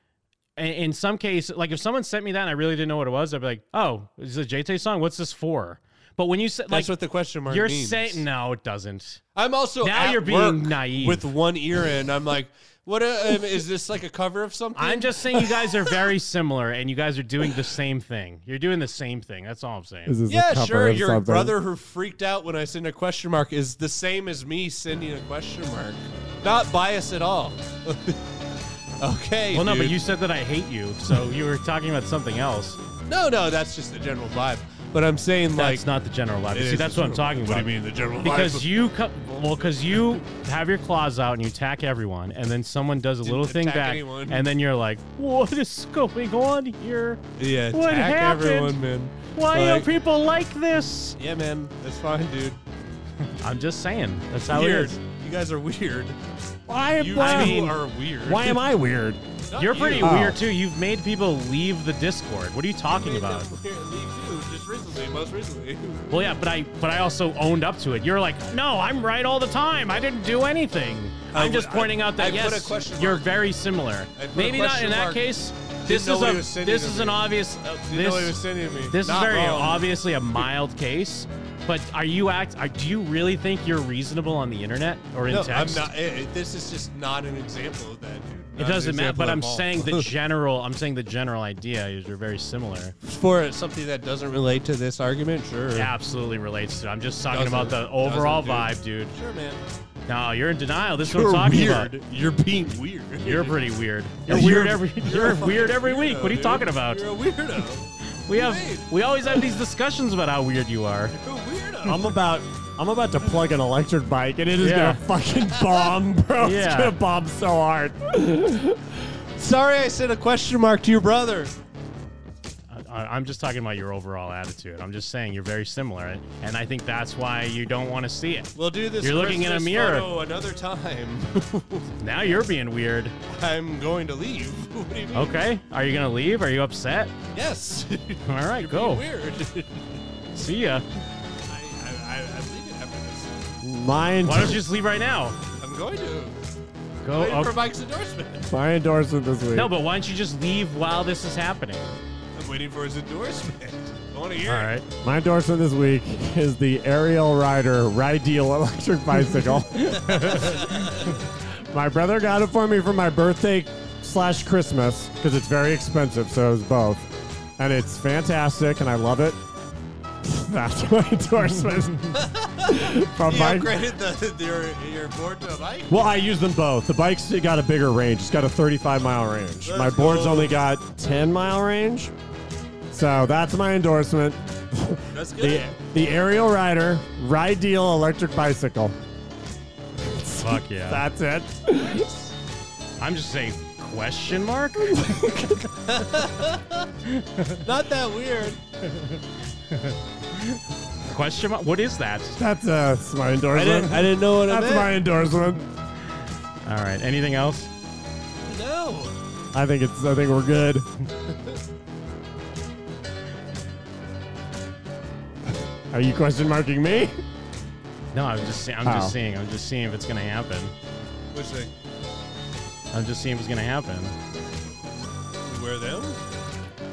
i- in some case, like if someone sent me that and I really didn't know what it was, I'd be like, "Oh, is it a JT song? What's this for?" But when you said, like, That's what the question mark You're means. saying no, it doesn't. I'm also now at you're work being naive with one ear in. I'm like, what uh, um, is this like a cover of something? I'm just saying you guys are very similar and you guys are doing the same thing. You're doing the same thing. That's all I'm saying. This is a yeah, cover sure. of Your something. brother who freaked out when I send a question mark is the same as me sending a question mark. Not biased at all. okay. well, no, but dude. you said that I hate you, so you were talking about something else. No, no, that's just the general vibe. But I'm saying that's like not the general vibe. It See, is that's the what I'm general talking vibe. about. What do you mean, the general vibe? Because you co- well, because you have your claws out and you attack everyone, and then someone does a Didn't little thing attack back, anyone. and then you're like, "What is going on here? yeah, what attack happened? everyone, man. Why Like- are people like this?" Yeah, man, that's fine, dude. I'm just saying. That's how weird. it is. You guys are weird. Why you why- two are weird? Why am I weird? Not You're pretty you. weird Oh. too. You've made people leave the Discord. What are you talking about? Just recently, most recently. Well, yeah, but I but I also owned up to it. You're like, no, I'm right all the time. I didn't do anything. I I'm just would- I- pointing out that I put a yes, question you're very similar. I put a Maybe not question in that mark. case. Didn't This know is what a he was sending this to is me. an obvious. Uh, Didn't know this what he was sending to me. this Not is very wrong. obviously a mild case. But are you act? Are, do you really think you're reasonable on the internet or in no, text? I'm not. It, it- this is just not an example of that, dude. Not it an doesn't matter. example But at I'm all. saying the general. I'm saying the general idea is you're very similar. for something that doesn't relate to this argument, sure. It absolutely relates to. it. I'm just talking Doesn't- about the overall doesn't, vibe, dude. Sure, man. No, you're in denial. This is what You're I'm talking weird. about. You're being weird. You're pretty weird. Yeah, You're weird you're- every. you're You're, a fucking weird every week. weirdo, What are you dude. talking about? You're a weirdo. we have. We always have these discussions about how weird you are. I'm about I'm about to plug an electric bike and it is Yeah. gonna fucking bomb, bro. It's Yeah. gonna bomb so hard. Sorry, I sent a question mark to your brother. I, I'm just talking about your overall attitude. I'm just saying you're very similar, and I think that's why you don't want to see it. We'll do this. You're looking in a Christmas mirror. photo another time. Now you're being weird. I'm going to leave. What do you mean? Okay. Are you gonna leave? Are you upset? Yes. All right, You're go. being Weird. See I, ya. I, I, I'm leaving after this. Mine. Why don't you just leave right now? I'm going to. Go Waiting up- for Mike's endorsement. My endorsement this week. No, but why don't you just leave while this is happening? I'm waiting for his endorsement. I want to All hear. right. My endorsement this week is the Aerial Rider Rideal electric bicycle. my brother got it for me for my birthday slash Christmas because it's very expensive, so it was both, and it's fantastic, and I love it. That's my endorsement from He Mike. upgraded the, your, your board to a bike. Well, I use them both. The bike's got a bigger range. It's got a 35 mile range. my Let's board's go. only got 10 mile range. So that's my endorsement. That's the, good. the Aerial Rider Ride Deal Electric Bicycle. Fuck yeah. That's it. I'm just saying question mark? Not that weird. question mark? What is that? That's, uh, that's my endorsement. didn't- I didn't know what I That's meant. my endorsement. All right. Anything else? No. I think it's. I think we're good. Are you question marking me? No, I'm just se- I'm Oh. just seeing. I'm just seeing if it's gonna happen. Which thing? I'm just seeing if it's gonna happen. We wear them?